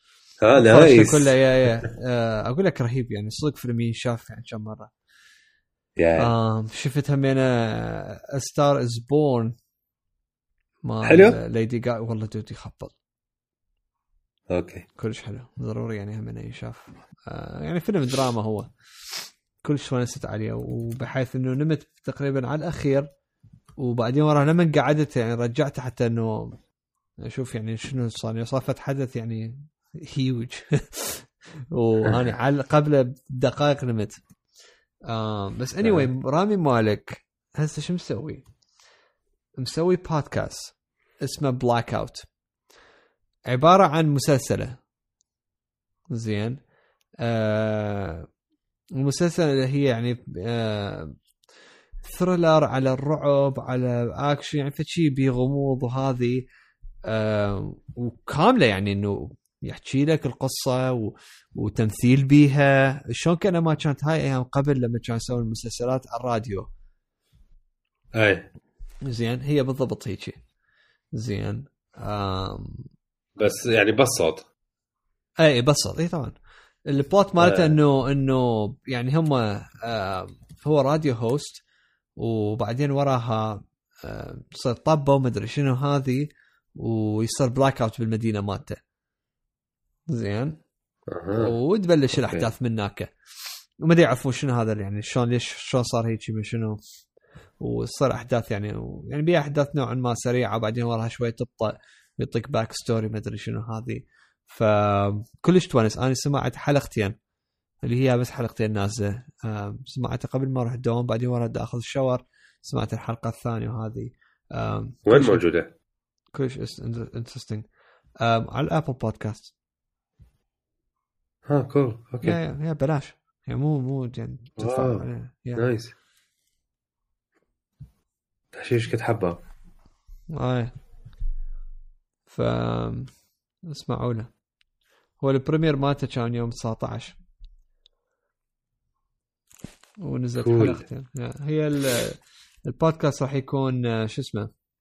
نايس. كله يا يا. آه أقول لك رهيب يعني صدق فيلم ينشاف يعني كم مرة. يا. آه شفت همينة ستار از بورن ما حلو؟ ليدي جا والله دودي خبل أوكي. كلش حلو. ضروري يعني هم إنه ينشاف آه يعني فيلم دراما هو. كلش ونست عليه وبحيث إنه نمت تقريبا على الأخير وبعدين وراها لما قعدت يعني رجعت حتى إنه أشوف يعني شنو صار. يعني صافت حدث يعني هيوج وأنا على قبل بدقائق نمت. آه بس اني anyway رامي مالك هسه شو مسوي؟ مسوي بودكاست اسمه بلاك اوت عبارة عن مسلسلة. زين. آه المسلسل اللي هي يعني آه ثريلر على الرعب على اكشن يعني فشي بغموض وهذه آه وكاملة يعني إنه يحكي لك القصة و... وتمثيل بيها. شلون كان ما كانت هاي أيام قبل لما كانوا يسوون المسلسلات على الراديو. أي. زين. هي بالضبط هيك. زين. آم... بس يعني بس صوت اي بسط. إي طبعا. البلوت مالته آه. إنه إنه يعني هم آه هو راديو هوست وبعدين وراها آه، تصير طبة وما أدري شنو هذه ويصير بلاك اوت بالمدينة مالته. زين. وتبلش. الأحداث من هناك. وما أدري يعرفون شنو هذا يعني شلون ليش شلون صار هيك شنو. وتصير أحداث يعني و... يعني بيها أحداث نوعا ما سريعة وبعدين وراها شوية تبطأ. ويعطيك باك ستوري ما أدري شنو هذه. فكلش تونس. أنا سمعت حلقتين. اللي هي بس حلقتين نازلة. سمعتها قبل ما أروح الدوام بعدين ورا اخذ الشاور. سمعت الحلقة الثانية وهذه. وين موجودة؟ كلش انترستنج على الابل بودكاست ها كول أوكي يا يا يا بلاش. يعني مو مو يعني تدفع. يا. نايس تحشيش كنت حبه اي ف اسمعوا له هو البريمير مالته كان يوم 19 ونزلت Cool. حلقتين. هي ال- البودكاست راح يكون آه، شو اسمه؟